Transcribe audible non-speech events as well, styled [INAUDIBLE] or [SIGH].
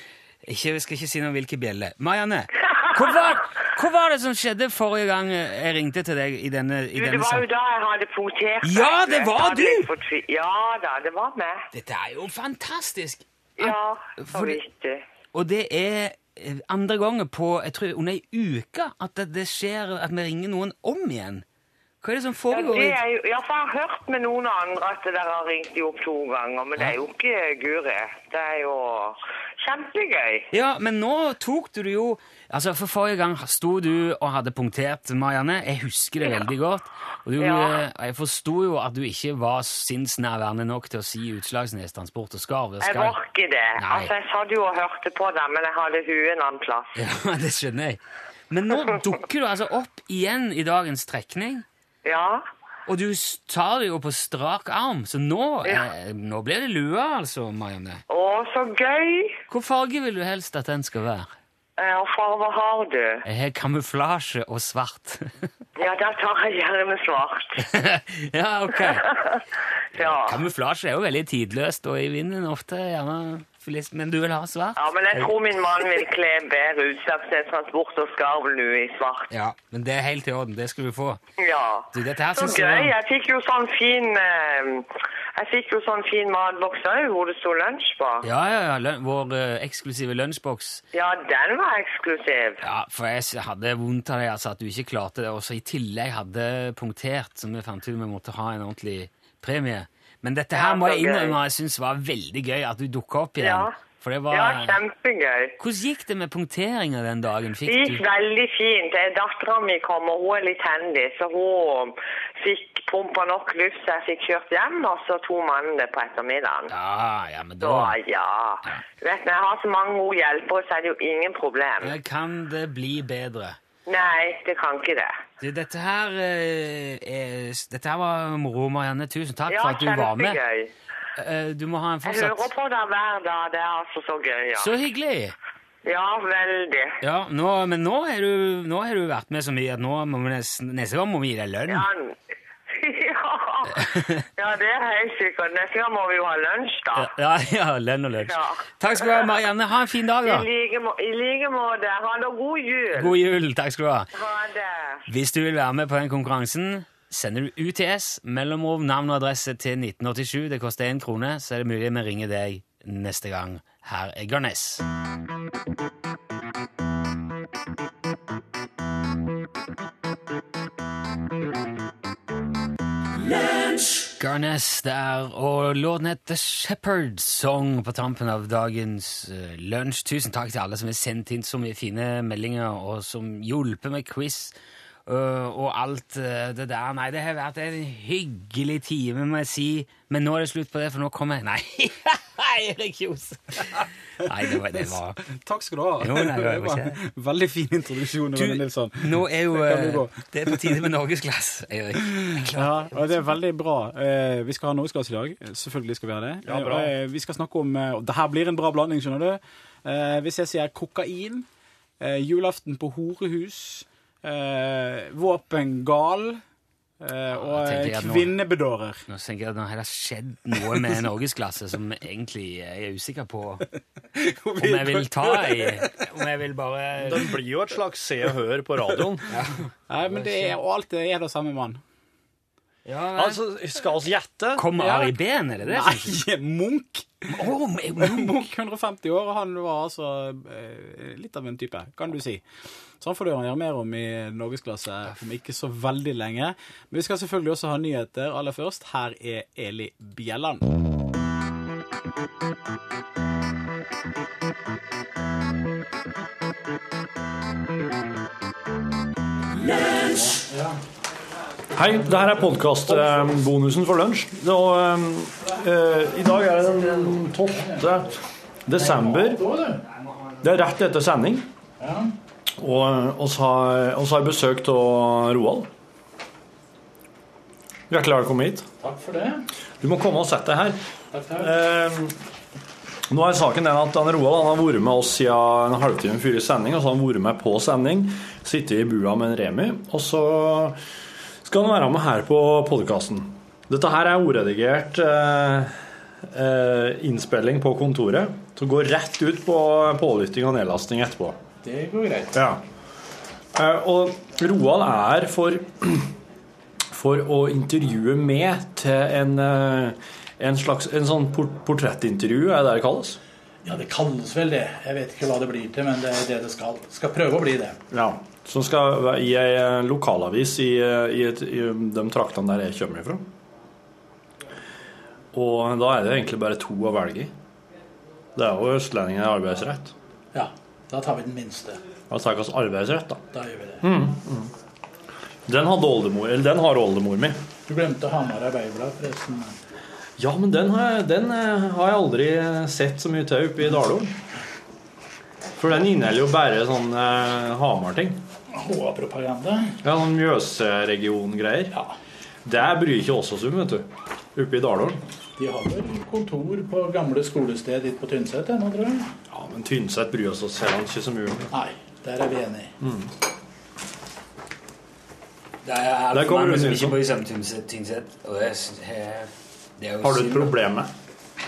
Ikke, jeg skal ikke si noe om hvilke bjeller. Marianne, Hva var, hva var det som skjedde forrige gang eh, jeg ringte til deg i denne, i Du, det denne var jo saken? da jeg hadde punktert Ja, meg, det vet var Da hadde jeg du! fått fri- Ja da, det var meg. Dette er jo fantastisk! Ja, så Ah, fordi- vidt det. Og det er eh, andre gangen på jeg tror, under ei uke at det, det skjer at vi ringer noen om igjen. Hva er det som Ja, foregår? det i- er jo, ja, for jeg har hørt med noen andre at dere har ringt de opp to ganger, men det er jo ikke Guri. Det er jo kjempegøy. Ja, men nå tok du det jo Altså, For forrige gang sto du og hadde punktert, Marianne. Jeg husker det veldig godt. Og du, Ja. eh, jeg forsto jo at du ikke var sinnsnærværende nok til å si Utslagsnes Transport og Skarv. Det Jeg skal- var ikke det. Nei. Altså, jeg satt jo og hørte på dem, men jeg hadde huet en annen plass. [LAUGHS] Ja, det skjønner jeg. Men [LAUGHS] nå dukker du altså opp igjen i dagens trekning, Ja, og du s- tar det jo på strak arm, så nå, Ja. eh, nå blir det lue, altså, Marianne. å, så gøy. Hvor farge vil du helst at den skal være? Eh, Og farver har du? Jeg har kamuflasje og svart. [LAUGHS] Ja, da tar jeg gjerne svart. ja, ok. Ja. Kamuflasje er jo veldig tidløst, og i vinden ofte gjerne flest, men du vil ha svart? Ja, men jeg tror min mann vil kle bedre utsatt til transport og skarv nå i svart. Ja, men det er helt i orden, det skal du få. Ja. Du, dette her Så synes jeg gøy. var- Jeg fikk jo sånn fin eh, Jeg fikk jo sånn fin matboks òg, hvor det sto lunsj på. Ja. Ja, ja, ja, lø- vår eh, eksklusive lunsjboks. den var eksklusiv. Ja, for jeg s- hadde vondt av det, altså, at du ikke klarte det, og så i tillegg hadde punktert, som vi fant ut vi måtte ha en ordentlig premie. Men dette her Ja, må så jeg gøy. innrømme, jeg synes var veldig gøy at du dukket opp igjen. Ja. For det Ja, var... kjempegøy. Hvordan gikk det med punkteringen den dagen? Fikk Det gikk du... veldig fint. Dattera mi kom, og hun er litt handy, så hun fikk pumpa nok luft så jeg fikk kjørt hjem, og så to mannen det på ettermiddagen. Ja, ja, men Så da... ja. Du vet, når jeg har så mange gode hjelpere, så er det jo ingen problem. Ja, Kan det bli bedre? Nei, det kan ikke det. Du, dette her, eh, er, dette her var moro, Marianne. Tusen takk Ja, for at du var med. kjempegøy. Eh, Du må ha en Jeg hører fortsatt. på deg hver dag. Det er altså så gøy, ja. Så hyggelig! Ja, veldig. Ja, nå, Men nå har du, nå har du vært med så mye at nå må vi nesten, neste gang må vi gi deg lønn. Ja, n- [LAUGHS] ja. ja det er helt sikkert. Neste gang må vi jo ha lunsj, da. ja, [LAUGHS] ja, lønn og lunsj. Ja. Takk skal du ha, Marianne. Ha en fin dag, I da. like, må i like måte. Ha det god jul. God jul. Takk skal du ha. Ha det. Hvis du vil være med på den konkurransen, sender du UTS, mellomrom, navn og adresse til 1987. Det koster én krone, så er det mulig vi ringer deg neste gang. Her er Garnes. Garnes der, og låten het The Shepherd Song på tampen av dagens eh, lunsj. Tusen takk til alle som har sendt inn så mye fine meldinger, og som hjulpet med quiz eh, og alt eh, det der. Nei, det har vært en hyggelig time, må jeg si. Men nå er det slutt på det, for nå kommer Nei, [LAUGHS] Erik Kjos! Nei, det var, det var Takk skal du ha. Jo, nei, det var det var [LAUGHS] en veldig fin introduksjon. Rune Nilsson. Nå er jo Kan du eh, gå? Det er på tide med norgesglass, Erik. Jeg klarer- Ja, og det er veldig bra. Eh, Vi skal ha norgesglass i dag. Selvfølgelig skal vi ha det. Ja, bra. Eh, og, eh, Vi skal snakke om eh, og Det her blir en bra blanding, skjønner du. Eh, Hvis jeg sier kokain, eh, julaften på horehus, eh, våpengal eh, og Ja, tenker jeg eh, at nå- kvinnebedårer. Nå tenker jeg at nå har det skjedd noe [LAUGHS] med norgesklasse som egentlig jeg er usikker på om jeg vil [LAUGHS] ta i. Om jeg vil bare Den blir jo et slags se og hør på radioen. Nei, men det er, og alt det er det samme, mann. ja, vel. Altså, skal oss gjette? Kommer Ari Behn, er det det? som- [LAUGHS] Nei, Munch! Å, [LAUGHS] men- Munch 150 år, og han var altså eh, litt av en type, kan du si. Så han får du gjøre mer om i norgesklasse om ikke så veldig lenge. Men vi skal selvfølgelig også ha nyheter aller først. Her er Eli Bjelland. Hei, det her er podkastbonusen for lunsj. Og eh, eh, i dag er det den 12. desember. Det er rett etter sending. Og eh, oss har, oss har besøk av Roald. Hjertelig velkommen hit. Takk for det. Du må komme og sette deg her. Eh, nå er saken den at han Roald han har vært med oss siden en halvtime før i sending. Og så har han vært med på sending. Sittet i bua med en Remi. Og så skal han være med her på podkasten. Dette her er oredigert eh, eh, innspilling på kontoret. Så går rett ut på pålytting og nedlasting etterpå. Det går greit. Ja. Eh, Og Roald er for, for å intervjue med til en, eh, en slags en sånn port portrettintervju, er det det kalles? Ja, det kalles vel det. Jeg vet ikke hva det blir til, men det er det det skal. Skal prøve å bli det. Ja. Som skal være i ei eh, lokalavis i, eh, i, et, i de traktene der jeg kommer ifra. Og da er det egentlig bare to å velge i. Det er jo østlendingen i arbeidsrett. Ja, da tar vi den minste. Da tar vi oss arbeidsrett, da. Da gjør vi det. Den hadde oldemor, eller den har oldemor mi. Du glemte Hamar Arbeiderblad, forresten. Ja, men den har, jeg, den eh, har jeg aldri sett så mye til oppe i Dalålen. For den inneholder jo bare sånn eh, Hamar-ting. HA-propaganda. Ja, sånn Mjøsregion-greier. Ja. Det bryr ikke oss oss om, vet du. Oppe i Dalålen. De har vel kontor på gamle skolested ditt på Tynset ennå, tror jeg. Ja, men Tynset bryr oss oss heller ikke så mye om. Nei, der er vi enige. Det er alt Der for kommer mange du, sånn. som Nilsson. ikke bor i samme Tynset. Tynset, Og det er, s- eh, det er jo Har du et synd. problem med?